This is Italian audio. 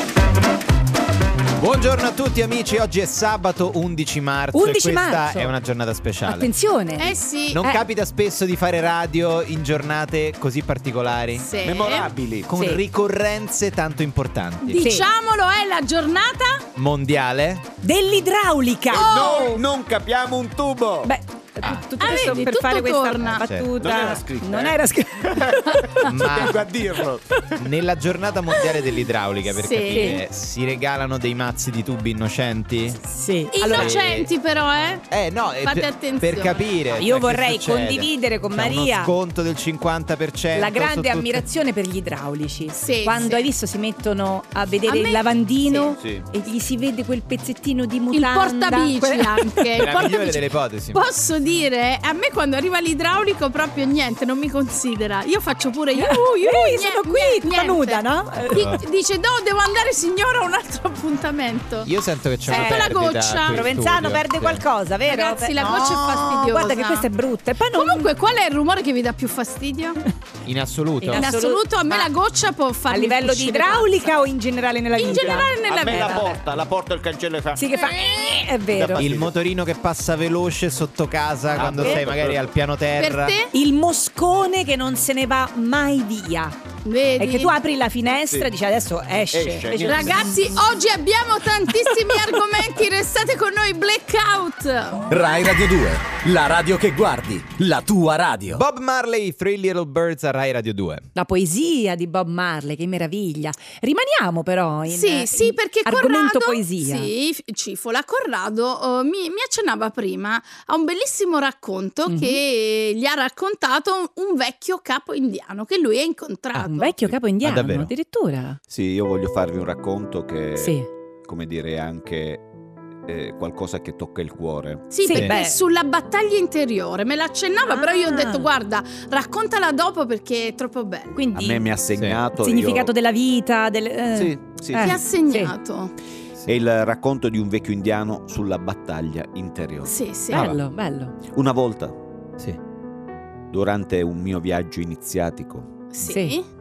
Buongiorno a tutti amici, oggi è sabato 11 marzo 11 e questa marzo. è una giornata speciale. Attenzione! Eh sì. Non Eh. capita spesso di fare radio in giornate così particolari, Sì. Eh, memorabili, con Sì. ricorrenze tanto importanti. Di- Diciamolo, è la giornata. Mondiale? Dell'idraulica! Noi non capiamo un tubo. Beh, tu- tutto Oh! Ah, questo vedi, per tutto fare questa torna. battuta. Non era scritta, Non eh. era scritto. Vengo a Ma dirlo. nella giornata mondiale dell'idraulica, per Sì. capire, si regalano dei mazzi di tubi innocenti? sì. Allora, Innocenti, però, eh. Eh no, eh, Fate per- attenzione. per capire. No, io cioè, che vorrei succede? condividere con C'è Maria uno sconto del 50%. la su grande tutte- ammirazione per gli idraulici. Sì, Quando sì. hai visto si mettono a vedere A me- il lavandino sì. e gli si vede quel pezzettino di Il mutanda. Eh. portabici Que- anche. il È la migliore portabici. delle ipotesi. Posso dire, a me quando arriva l'idraulico proprio niente, non mi considera. Io faccio pure io, io, Ehi, Eh, sono qui, tutta nuda, no? dice, no, devo andare signora a un altro appuntamento. Io sento che c'è Eh, una sotto la perdita cioè, goccia. qui in Provenzano studio. perde Sì. qualcosa, vero? Ragazzi, la No, voce è fastidiosa. Guarda che questa è brutta. E poi non... Comunque, qual è il rumore che vi dà più fastidio? In assoluto. In assoluto, a me ma- la goccia può farmi a livello di uscire idraulica o in generale nella In vita? generale nella A me la vita. porta, la porta il cancello e fa. Sì, che fa. Eh. È vero. Il motorino che passa veloce sotto casa Ah, quando eh. bello. sei magari al piano Per terra. te? Il moscone che non se ne va mai via. Vedi? È che tu apri la finestra e Sì. dici adesso esce. Esce, Invece- niente. Ragazzi, oggi abbiamo tantissimi argomenti, restate con noi Blackout. Rai Radio 2, la radio che guardi, la tua radio. Bob Marley, Three Little Birds a Rai Radio 2. La poesia di Bob Marley, che meraviglia. Rimaniamo però in sì, sì, in perché argomento Corrado poesia. Sì, f- Cifola Corrado eh, mi, mi accennava prima a un bellissimo racconto Mhm. che gli ha raccontato un, un vecchio capo indiano che lui ha Ah, incontrato. un vecchio capo indiano, davvero? addirittura. Sì, io voglio farvi un racconto che, Sì. come dire, è anche eh, qualcosa che tocca il cuore. Sì, Sì. perché Beh. sulla battaglia interiore me l'accennava, però io ho Ah. detto guarda, raccontala dopo perché è troppo bella. A Quindi me mi ha Sì. segnato. il significato io- della vita, del, eh, Sì, sì, Eh. Ti sì. ha segnato. È il racconto di un vecchio indiano sulla battaglia interiore. Sì, sì. bello, bello. Una volta, Sì. durante un mio viaggio iniziatico, Sì. Sì.